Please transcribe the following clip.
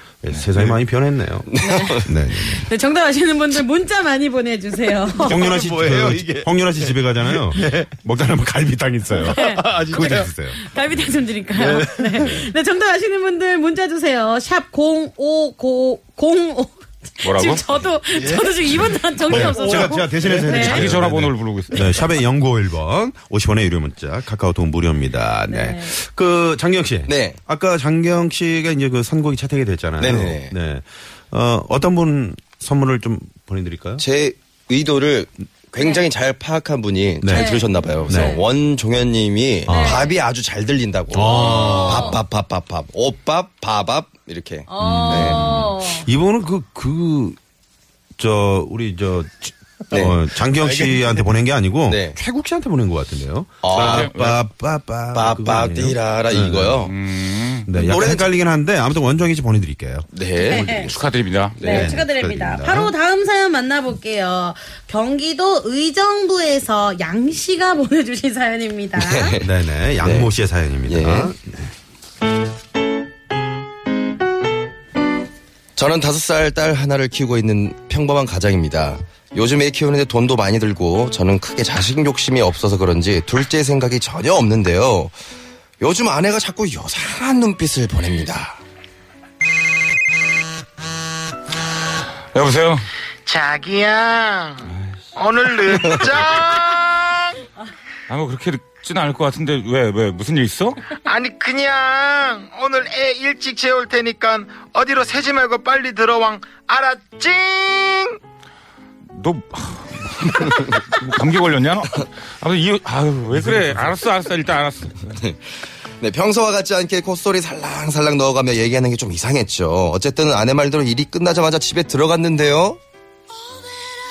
예, 세상이 많이 네. 변했네요. 네. 네, 정답 아시는 분들 문자 많이 보내주세요. 홍윤아 씨, 뭐예요, 그, 이게? 홍윤아 씨 집에 가잖아요. 먹다 보면 갈비탕 있어요. 네. 아, 그거 좀 주세요. 갈비탕 좀 드릴까요? 네. 네, 정답 아시는 분들 문자 주세요. 샵 0590. 뭐라고? 지금 저도, 저도 지금 이번 단 정신 없어서. 제가, 제가 대신해서 네. 해드릴게요. 자기 전화번호를 부르고 있어요. 네, 샵의 0951번 50원의 유료 문자 카카오톡 무료입니다. 네. 그 장경 씨. 네. 아까 장경 씨가 이제 그 선곡이 채택이 됐잖아요. 네네네. 네. 어, 어떤 분 선물을 좀 보내 드릴까요? 제 의도를 굉장히 잘 파악한 분이 잘 들으셨나봐요. 그래서 네. 원종현님이 밥이 아주 잘 들린다고. 밥, 밥, 밥, 밥, 밥. 오밥, 밥밥. 이렇게. 어. 이분은 그 그 저 우리 저 네. 어, 장경 씨한테 보낸 게 아니고 네. 최국 씨한테 보낸 것 같은데요. 아, 빠빠빠 네. 밥밥, 띠라라 이거요. 네, 약간 노래는 헷갈리긴 한데 아무튼 원정이 씨 보내드릴게요. 네. 축하드립니다. 네, 네, 축하드립니다. 축하드립니다. 바로 다음 사연 만나볼게요. 경기도 의정부에서 양 씨가 보내주신 사연입니다. 네네 양모 씨의 사연입니다. 예. 저는 다섯 살 딸 하나를 키우고 있는 평범한 가장입니다. 요즘 애 키우는데 돈도 많이 들고 저는 크게 자식 욕심이 없어서 그런지 둘째 생각이 전혀 없는데요. 요즘 아내가 자꾸 여상한 눈빛을 보냅니다. 여보세요? 자기야 오늘 늦장 아무 뭐 그렇게 늦진 않을 것 같은데 왜, 왜, 무슨 일 있어? 아니 그냥 오늘 애 일찍 재울 테니까 어디로 새지 말고 빨리 들어왕 알았지 너. 뭐 감기 걸렸냐? 아무튼 이, 아유, 왜 그래. 알았어, 알았어. 일단 알았어. 네, 평소와 같지 않게 콧소리 살랑살랑 넣어가며 얘기하는 게 좀 이상했죠. 어쨌든 아내 말대로 일이 끝나자마자 집에 들어갔는데요.